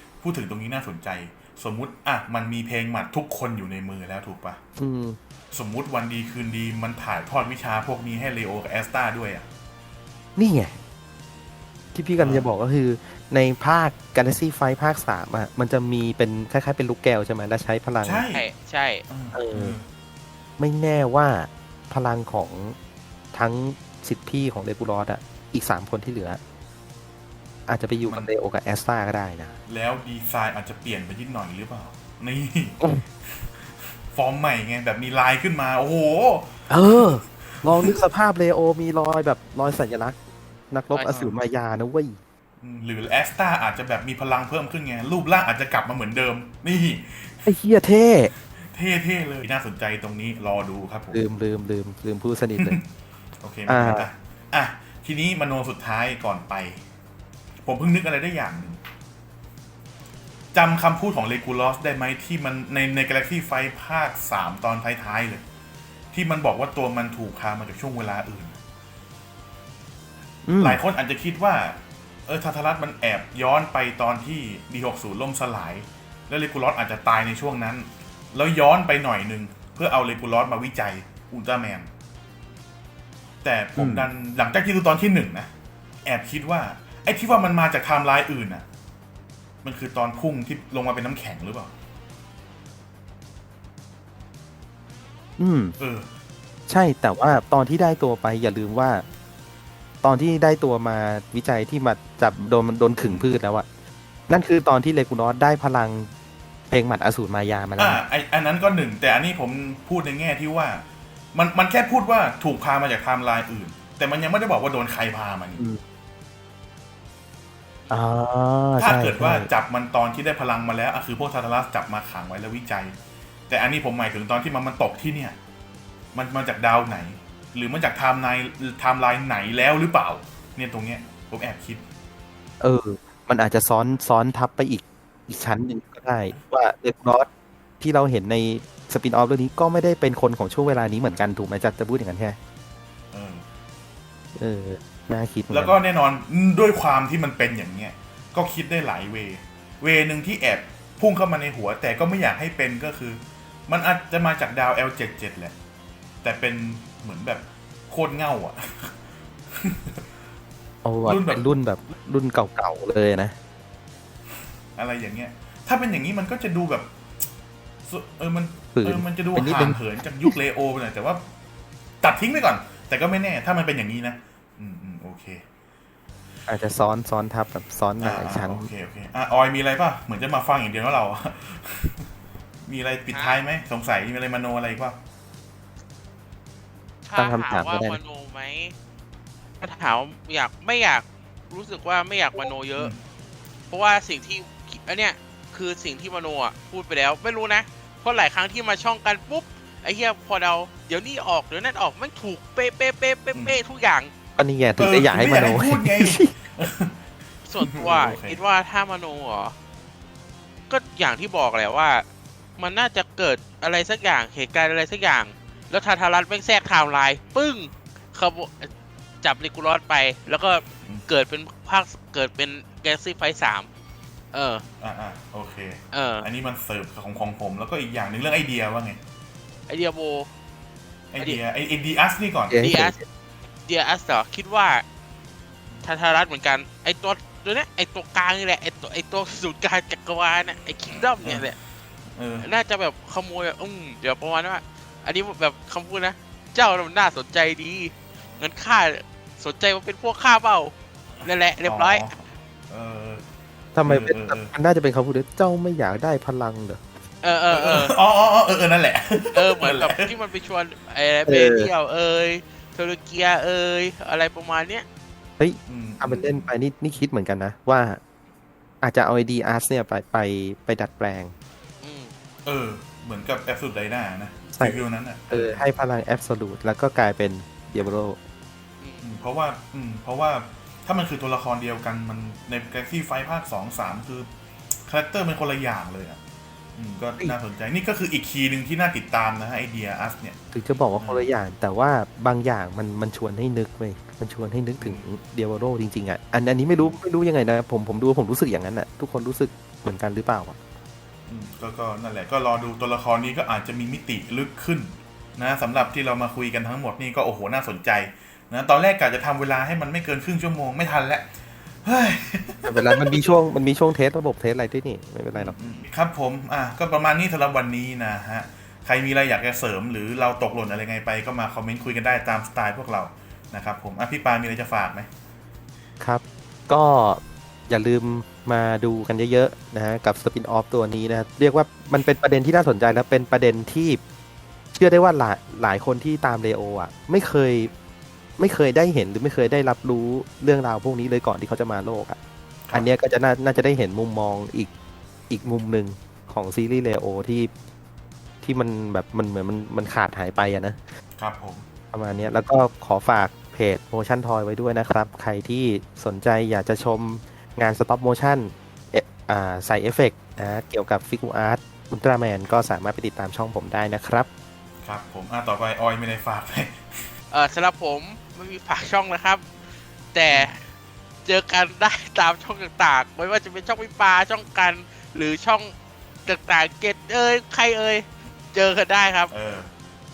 พูดถึงตรงนี้น่าสนใจ สมมุติอะมันมีเพลงหมัดทุกคนอยู่ในมือแล้วถูกปะอืมสมมุติวันดีคืนดีมันถ่ายทอดวิชาพวกนี้ให้เลโอกับแอสตาด้วยอะ นี่ไง ที่พี่กันจะบอกก็คือ ในภาค Galaxy Fight ภาคสามอะมันจะมีเป็นคล้ายๆเป็นลูกแก้วใช่ไหมแล้วใช้พลัง ใช่ใช่ใช่เออไม่แน่ว่าพลังของทั้งสิทธิพี่ของเลกูลอสอะอีกสามคนที่เหลือ อาจจะไปอยู่กับเลโอกับแอสตาก็ได้นะ แล้วดีไซน์อาจจะเปลี่ยนไปนิดหน่อยหรือเปล่า นี่อืมฟอร์มใหม่ไง แบบมีลายขึ้นมา โอ้โห เออ ลองนึกสภาพเลโอมีรอยแบบรอยสัญลักษณ์ นักรบอสูรมายานะเว้ยอืมหรือแอสตาอาจจะแบบมีพลังเพิ่มขึ้นไง รูปร่างอาจจะกลับมาเหมือนเดิม นี่ไอ้เฮียเท่ เท่ๆเลยน่าสนใจตรงนี้รอดูครับผมลืมลืมลืมลืมพูดสนิทเลย โอเคไม่เป็นไรอ่าอะอะ ทีนี้มโนสุดท้ายก่อนไป ผมเพิ่งนึกอะไรได้อย่างหนึ่งจำคำพูดของเลกูลอสได้ไหมที่มันในในกาแล็กซี่ไฟภาคสามตอนท้ายๆเลย ที่มันบอกว่าตัวมันถูกพามาจากช่วงเวลาอื่นอืมหลายคนอาจจะคิดว่า เออทาทารัสมันแอบย้อนไปตอนที่ D60 ล่มสลาย แล้วเลกูลอสอาจจะตายในช่วงนั้น แล้วย้อนไปหน่อยหนึ่งเพื่อเอาเลกูลอสมาวิจัยอุลตร้าแมนแต่ผมดันหลังจากที่ดูตอนที่หนึ่งนะแอบคิดว่า ไอ้ที่ว่ามันมาจากไทม์ไลน์อื่นน่ะ มันคือตอนพุ่งที่ลงมาเป็นน้ำแข็งหรือเปล่า อืม เออ ใช่แต่ว่าตอนที่ได้ตัวไปอย่าลืมว่า ตอนที่ได้ตัวมาวิจัยที่มาจับโดนโดนขึงพืชแล้วอะนั่นคือตอนที่เลกูนอสได้พลังเพลงหมัดอสูรมายามาแล้วอ่าไออันนั้นก็หนึ่ง แต่อันนี้ผมพูดในแง่ที่ว่า มันมันแค่พูดว่าถูกพามาจากไทม์ไลน์อื่น แต่มันยังไม่ได้บอกว่าโดนใครพามันอืม อ่าถ้าใช่เกิดว่าใช่จับมันตอนที่ได้พลังมาแล้วอะคือพวกทาทารัสจับมาขังไว้แล้ววิจัย แต่อันนี้ผมหมายถึงตอนที่มันมันตกที่เนี่ย มันมาจากดาวไหน หรือมาจากไทม์ไลน์ไทม์ไลน์ไหนแล้วหรือเปล่า เนี่ยตรงเนี้ยผมแอบคิด เออ มันอาจจะซ้อนซ้อนทับไปอีกอีกชั้นหนึ่งก็ได้ ว่าเลกูนอสที่เราเห็นในสปินออฟเรื่องนี้ก็ไม่ได้เป็นคนของช่วงเวลานี้เหมือนกันถูกไหมจัดจะพูดอย่างนั้นแค่เออ เออ น่าคิดเหมือนแล้วนก็แน่นอนด้วยความที่มันเป็นอย่างเนี้ยก็คิดได้หลายเว เวหนึ่งที่แอบพุ่งเข้ามาในหัว แต่ก็ไม่อยากให้เป็นก็คือ มันอาจจะมาจากดาว L77 แหละ แต่เป็นเหมือนแบบโคตรเง่าอะเอาอะรุ่นแบบเป็นรุ่นแบบรุ่นเก่าๆเลยนะ อะไรอย่างเงี้ย ถ้าเป็นอย่างนี้มันก็จะดูแบบสุเออมันฝืนเออมันจะดูเป็นนิดห่านึงงเหินจากยุคเลโอไปหน่อยแต่ว่า ตัดทิ้งไปก่อน แต่ก็ไม่แน่ ถ้ามันเป็นอย่างนี้นะอืมอืมโอ เคอาจจะซ้อนซ้อนทับแบบซ้อนหลายชั้นอ่าโอเคโอเคอะออยมีอะไรป่ะเหมือนจะมาฟังอย่างเดียวว่าเรา มีอะไรปิดท้ายไหมสงสัยมีอะไรมโนอะไรอีกว่าถ้าตั้งคำถาถามมว่าก็ได้นะมโนไหมถ้าถามอยากไม่อยากรู้สึกว่าไม่อยากมโนเยอะอืมเพราะว่าสิ่งที่อันเนี้ยคือสิ่งที่มโนอะพูดไปแล้ว ไม่รู้นะเพราะหลายครั้งที่มาช่องกันปุ๊บไอ้เหี้ยพอเราเดี๋ยวนี้ออกเดี๋ยวนั่นออกไม่งถูกเป๊ะเป๊ะเป๊ะเป๊ะเป๊ะทุกอย่าง ก็นี่ไงถึงได้อยากให้มโน เออไม่อยากให้พูดไง ส่วนตัวโอเค คิดว่าถ้ามโนเหรอ ก็อย่างที่บอกแหละว่า มันน่าจะเกิดอะไรสักอย่างเหตุการณ์อะไรสักอย่าง แล้วทาทารัสแม่งแทรกไทม์ไลน์ปึ้งขบวนจับลิกูลอสไป แล้วก็เกิดเป็นภาคเกิดเป็นแกลซี่ไฟสามเออ อ่าอ่าโอเค เอออันนี้มันเสิร์ฟของของผม แล้วก็อีกอย่างหนึ่งเรื่องไอเดียว่าไงไอเดียโบ ไอเดียไอไอดีอัสนี่ก่อน เอ๊ะ ดีอัส เดียอัสเหรอคิดว่าทาทารัสเหมือนกัน ไอตัวตัวเนี้ยไอตัวกลางนี่แหละไอตัวไอตัวสูตรกลางจักรวาลน่ะไอคิงดอมเนี่ยแหละเออน่าจะแบบขโมยแบบอืมเดี๋ยวประมาณว่า อันนี้แบบคำพูดนะ เจ้ามันน่าสนใจดีงั้นข้าสนใจว่าเป็นพวกข้าเปล่านั่นแหละเรียบร้อยเออทำไมเป็นเออเออเออมันน่าจะเป็นคำพูดที่เจ้าไม่อยากได้พลังเหรอเออเออเอออ๋ออ๋ออ๋อเออเออนั่นแหละ เออเหมือนกับนั่นแหละที่มันไปชวนไอ้เอเบอเทียวเอ้ย เทอร์เกียเอ้ยอะไรประมาณเนี้ยเฮ้ยอืมทำเป็นเล่นไปนี่นี่คิดเหมือนกันนะ ว่าอาจจะเอาไอดีอาร์เนี่ยไปไปไปดัดแปลง อืมเออ เหมือนกับแอปสุดไดนานะใช่ฟิวนั้นอะเออให้พลังแอบโซลูตแล้วก็กลายเป็นเดียบโรอืมอืมเพราะว่า อืม เพราะว่าถ้ามันคือตัวละครเดียวกันมันใน Galaxy f i ภาคสองสามคือคาแรคเตอร์เป็นคนละอย่างเลยอะอืม ก็น่าสนใจนี่ก็คืออีกคีย์หนึ่งที่น่าติดตามนะฮะไอเดียอัสเนี่ยถึงจะบอกว่าคนละอย่าง แต่ว่าบางอย่างมันมันชวนให้นึกเว้ยมันชวนให้นึกถึงเดียบโรจริงๆอะอันอันนี้ไม่รู้ไม่รู้ยังไงนะผมผมดูผมรู้สึกอย่างนั้นอะทุกคนรู้สึกเหมือนกันหรือเปล่าอะอืมก็ก็นั่นแหละก็รอดูตัวละครนี้ก็อาจจะมีมิติลึกขึ้นนะสำหรับที่เรามาคุยกันทั้งหมดนี่ก็โอ้โหน่าสนใจนะตอนแรกกะจะทำเวลาให้มันไม่เกินครึ่งชั่วโมงไม่ทันแล้ว เฮ้ยไม่เป็นไรมันมีช่วงมันมีช่วงเทสระบบเทสอะไรด้วยนี่ไม่เป็นไรหรอกอืมครับผม อะ ก็ประมาณนี้สำหรับวันนี้นะฮะ ใครมีอะไรอยากจะเสริมหรือเราตกหล่นอะไรไงไป ก็มาคอมเมนต์คุยกันได้ตามสไตล์พวกเรา นะครับผม อะพี่ปามีอะไรจะฝากไหม ครับ ก็อย่าลืมมาดูกันเยอะๆนะฮะกับสปินออฟตัวนี้นะเรียกว่ามันเป็นประเด็นที่น่าสนใจและเป็นประเด็นที่ เชื่อได้ว่าหลายหลายคนที่ตามเลโออะ ไม่เคย ไม่เคยได้เห็นหรือไม่เคยได้รับรู้เรื่องราวพวกนี้เลยก่อนที่เขาจะมาโลกอะ อันเนี้ยก็จะน่าน่าจะได้เห็นมุมมองอีกอีกมุมหนึ่งของซีรีส์เลโอที่ที่มันแบบมันเหมือนมันมันขาดหายไปอะนะครับผม ประมาณเนี้ยแล้วก็ขอฝากเพจ Motion Toy ไว้ด้วยนะครับ ใครที่สนใจอยากจะชมงาน Stop Motion เออ่าใส่เอฟเฟกต์นะเกี่ยวกับฟิกูอาร์ตอุลตร้าแมนก็สามารถไปติดตามช่องผมได้นะครับ ครับผมอะต่อไปออยไม่ได้ฝากเลย เออสำหรับผมไม่มีฝากช่องนะครับ แต่เจอกันได้ตามช่องต่างๆ ไม่ว่าจะเป็นช่องวิปาช่องกัน หรือช่องต่างๆเกตเอ้ยใครเอ้ยเจอกันได้ครับ เออ